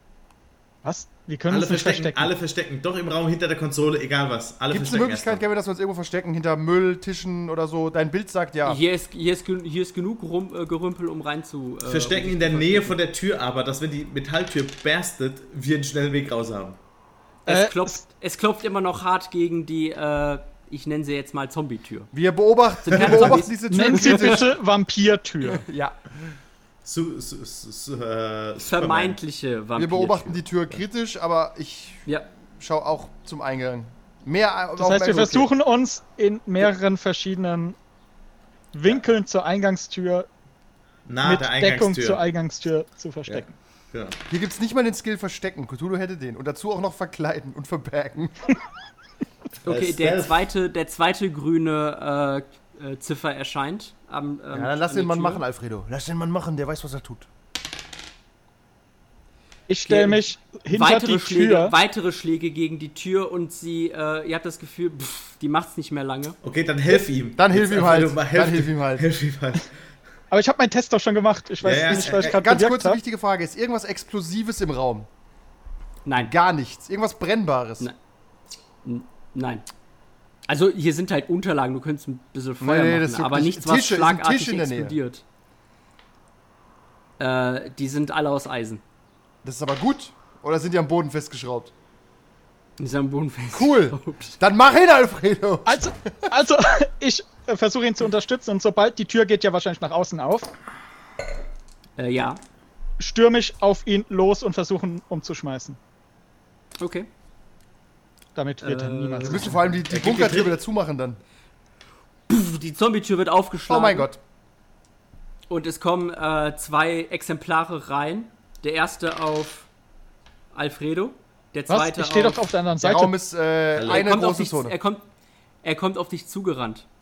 Was? Wir können Alle uns nicht verstecken, verstecken. alle verstecken. Doch im Raum hinter der Konsole, egal was. Alle Gibt es eine verstecken. Möglichkeit, erstmal. Kevin, dass wir uns irgendwo verstecken? Hinter Müll, Tischen oder so? Dein Bild sagt Ah. ja. Hier, ist, hier, ist, gen- hier ist genug rum, äh, Gerümpel, um rein zu. Äh, verstecken in der Nähe von der Tür, aber dass wenn die Metalltür berstet, wir einen schnellen Weg raus haben. Es Äh, klopft, es klopft immer noch hart gegen die, äh, ich nenne sie jetzt mal Zombie-Tür. Wir beobachten, wir keine beobachten Zombies. diese Tür. Nennen Sie bitte Vampirtür. Ja, Su, su, su, su, äh, Superman. Vermeintliche Vampir. wir beobachten die Tür kritisch, aber ich Ja, schaue auch zum Eingang. Mehr Das heißt, wir versuchen uns in mehreren verschiedenen Winkeln zur Eingangstür Ah, Nah, mit der Deckung Eingangstür. zur Eingangstür zu verstecken. genau. Hier gibt es nicht mal den Skill verstecken. Cthulhu hätte den. Und dazu auch noch verkleiden und verbergen. okay, ist der Stealth. zweite, der zweite grüne äh, äh, Ziffer erscheint. Am, ähm, Ja, dann lass an den der Mann Tür. machen, Alfredo. Lass den Mann machen, der weiß, was er tut. Ich stelle mich hinter weitere die Schläge, Tür. weitere Schläge gegen die Tür und sie, äh, ihr habt das Gefühl, pff, die macht's nicht mehr lange. Okay, dann helf ihm. Dann hilf ihm Jetzt einfach halt. nur mal Dann hilf ihm halt. Helf ihm halt. Aber ich habe meinen Test doch schon gemacht. Ich weiß Ja, ja, nicht, äh, was ich gerade Ganz bewirkt kurz eine habe. wichtige Frage. Ist irgendwas Explosives im Raum? Nein, Gar nichts. Irgendwas Brennbares. Nein. nein. Also hier sind halt Unterlagen, du könntest ein bisschen Feuer nee, das machen, juckt aber nicht. nichts, was Tische, ist ein Tisch schlagartig in der Nähe. explodiert. Äh, die sind alle aus Eisen. Das ist aber gut. Oder sind die am Boden festgeschraubt? Die sind am Boden fest. Cool. Dann mach hin, Alfredo. Also, also ich äh, versuche ihn zu unterstützen und sobald die Tür geht ja wahrscheinlich nach außen auf, Äh, ja, stürme ich auf ihn los und versuche ihn umzuschmeißen. okay. Damit wird er Äh, niemals. Wir müssen vor allem die, die Bunkertür wieder zumachen dann. Pff, Die Zombie-Tür wird Oh aufgeschlagen. mein Gott. Und es kommen äh, zwei Exemplare rein. Der erste auf Alfredo, der Was? zweite Ich stehe auf... doch auf der anderen Der Seite. Raum ist äh, Er er eine kommt auf große dich, Er Zone. kommt, er kommt auf dich zugerannt.